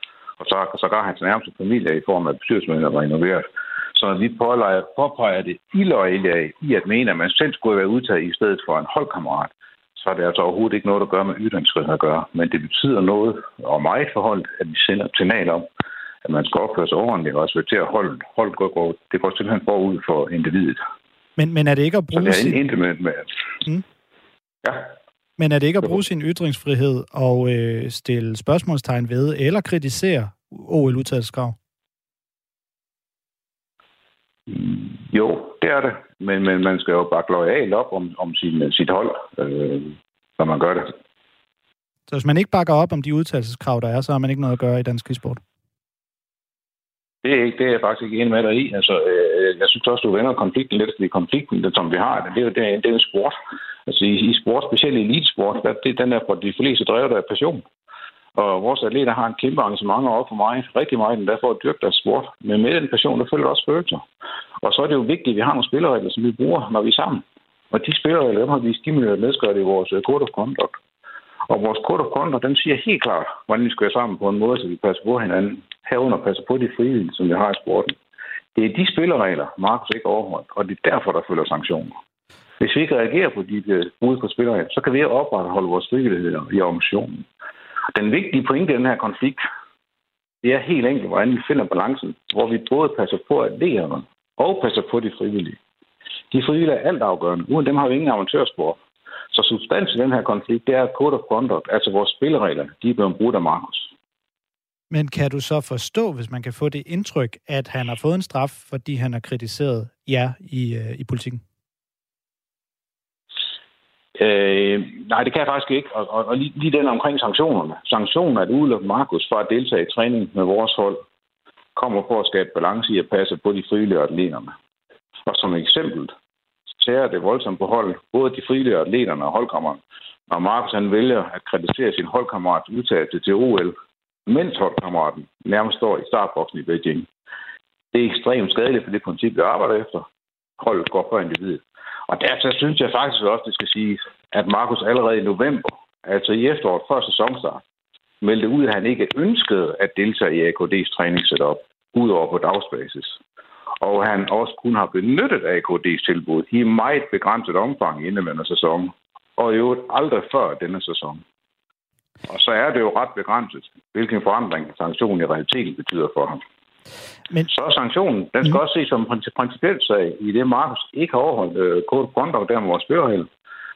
og så, så gar hans nærmeste familie i form af bestyrelsesmedlemmer var involveret, så vi pålejer, påpeger det iløjelige i at mene, at man selv skulle være udtaget i stedet for en holdkammerat, så er det altså overhovedet ikke noget, der gør med ytringsfrihed at gøre. Men det betyder noget, og meget forhold, at vi sender et signal om, at man skal opføre sig ordentligt og respektere holdet. Holdet går, går, det går simpelthen forud for individet. Men, men er det ikke at bruge så det er sin... med... Mm. Ja. Men er det ikke at bruge sin ytringsfrihed og øh, stille spørgsmålstegn ved eller kritisere OL-udtalelseskrav? Jo, det er det. Men, men man skal jo bakke lojalt op om, om sin, sit hold, øh, når man gør det. Så hvis man ikke bakker op om de udtalelseskrav, der er, så har man ikke noget at gøre i dansk sport? Det er, ikke, det er jeg faktisk ikke enig med dig i. Altså, øh, jeg synes også, du vender konflikten lidt, fordi konflikten, som vi har, det er jo det, det er en sport. Altså i, i sport, specielt i elitesport, der, det, den er for de fleste drevet af passion. Og vores atleter har en kæmpe engagement over for mig, rigtig meget, endda for at dyrke deres sport. Men med den passion, der følger også følelser. Og så er det jo vigtigt, at vi har nogle spilleregler, som vi bruger, når vi er sammen. Og de spilleregler, dem har vi stimuleret medskrevet i vores øh, code of conduct. Og vores code of conduct, den siger helt klart, hvordan vi skal være sammen på en måde, så vi passer på hinanden. Herunder passer på de frivillige, som vi har i sporten. Det er de spilleregler, Markus ikke overholdt, og det er derfor, der følger sanktioner. Hvis vi ikke reagerer på de øh, brud på spilleregler, så kan vi opretholde vores frivillighed i organisationen. Den vigtige pointe i den her konflikt, det er helt enkelt, hvordan vi finder balancen, hvor vi både passer på atleterne og passer på de frivillige. De frivillige er alt afgørende. Uden dem har vi ingen amatørspor. Så substans i den her konflikt, det er code of conduct, altså vores spilleregler, de er blevet brugt af Markus. Men kan du så forstå, hvis man kan få det indtryk, at han har fået en straf, fordi han har kritiseret jer i, øh, i politikken? Øh, nej, det kan jeg faktisk ikke. Og, og, og lige, lige den omkring sanktionerne. Sanktioner at udelukke Markus for at deltage i træning med vores hold, kommer på at skabe balance i at passe på de frivillige atleterne. Og som eksempel tærer det voldsomt på hold, både de frivillige atleterne og holdkammeren. Når Markus han vælger at kritisere sin holdkammerat udtalelse til OL, mens holdkammeraten nærmest står i startboksen i Beijing. Det er ekstremt skadeligt for det princip, vi arbejder efter. Holdet går før individet. Og derfor synes jeg faktisk også, det skal sige, at Markus allerede i november, altså i efteråret før sæsonstart, meldte ud, at han ikke ønskede at deltage i AKD's træningssetup, udover på dagsbasis. Og han også kun har benyttet AKD's tilbud i meget begrænset omfang i indeværende sæson, og i øvrigt aldrig før denne sæson. Og så er det jo ret begrænset, hvilken forandring sanktionen i realiteten betyder for ham. Men... Så er sanktionen, den skal mm. også ses som en principielt sag, i det Markus ikke har overholdt øh, code of der med vores spørgehælde.